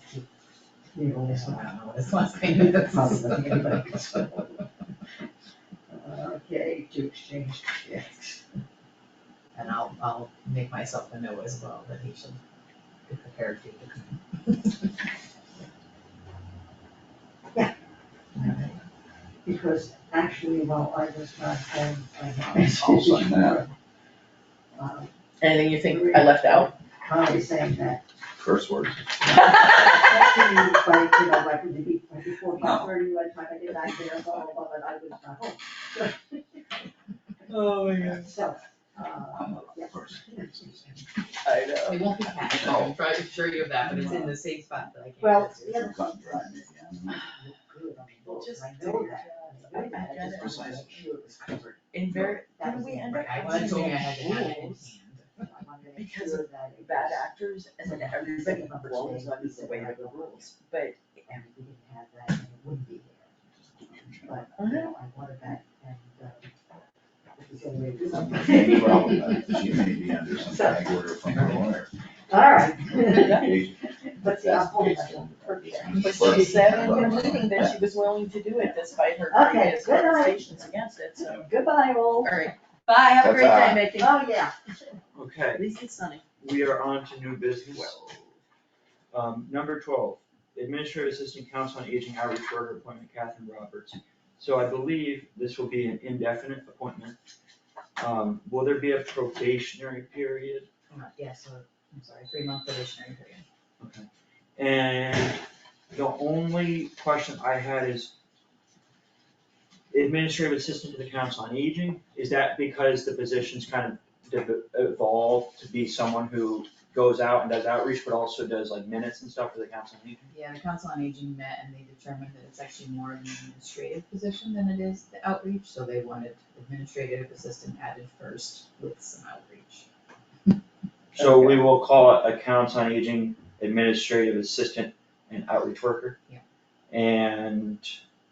You only smile. don't know what his last name is. Probably nothing anybody can spell. Okay, to exchange checks. And I'll, I'll make myself a note as well, that he should be prepared to. Because actually, while I was not home, I It's had also in that uh, Anything you think I left out? Connie saying that. curse word. Actually, like, you know, like, maybe before five thirty, by the time I get back there, blah, blah, blah, but I was not home. Oh, my God. So, uh, I'm yeah. a person. I know. It won't be cash, I'm trying to assure you of that, but it's in the same spot that I can't. Well, get to. the other Cut and dry me again. look good on the book, Just I do know that. I it. had it, just Precise. sure it was covered. In very, That did was we the end right up I one. was having told I had to have it in hand. rules, I wanted to make Because sure that it bad was- actors, and then everybody blows up is the way of the rules, but and if we didn't have that, then it wouldn't be there. But, you know, I wanted that, and, um, it was the only way to do The something. problem is She may be under some gag order from her lawyer. All right. uh, But But see, I'm holding myself for it. But she said in her meeting that she was willing to do it despite her Okay, previous good night. protestations against it, so. Goodbye, all. Alright, bye, have a great Ta-ta. day, Mickey. Oh, yeah. Okay, At least it's sunny. we are on to new business. Um, number twelve, Administrative Assistant Council on Aging Outreach Worker Appointment, Catherine Roberts. So I believe this will be an indefinite appointment. Um, will there be a probationary period? Uh, Yeah, so, I'm sorry, three month probationary period. And the only question I had is Administrative Assistant to the Council on Aging, is that because the position's kind of dev- evolved to be someone who goes out and does outreach, but also does like minutes and stuff for the Council on Aging? Yeah, the council on aging met and they determined that it's actually more of an administrative position than it is the outreach, so they wanted administrative assistant added first with some outreach. So we will call it accounts on aging, administrative assistant and outreach worker. Yeah. And,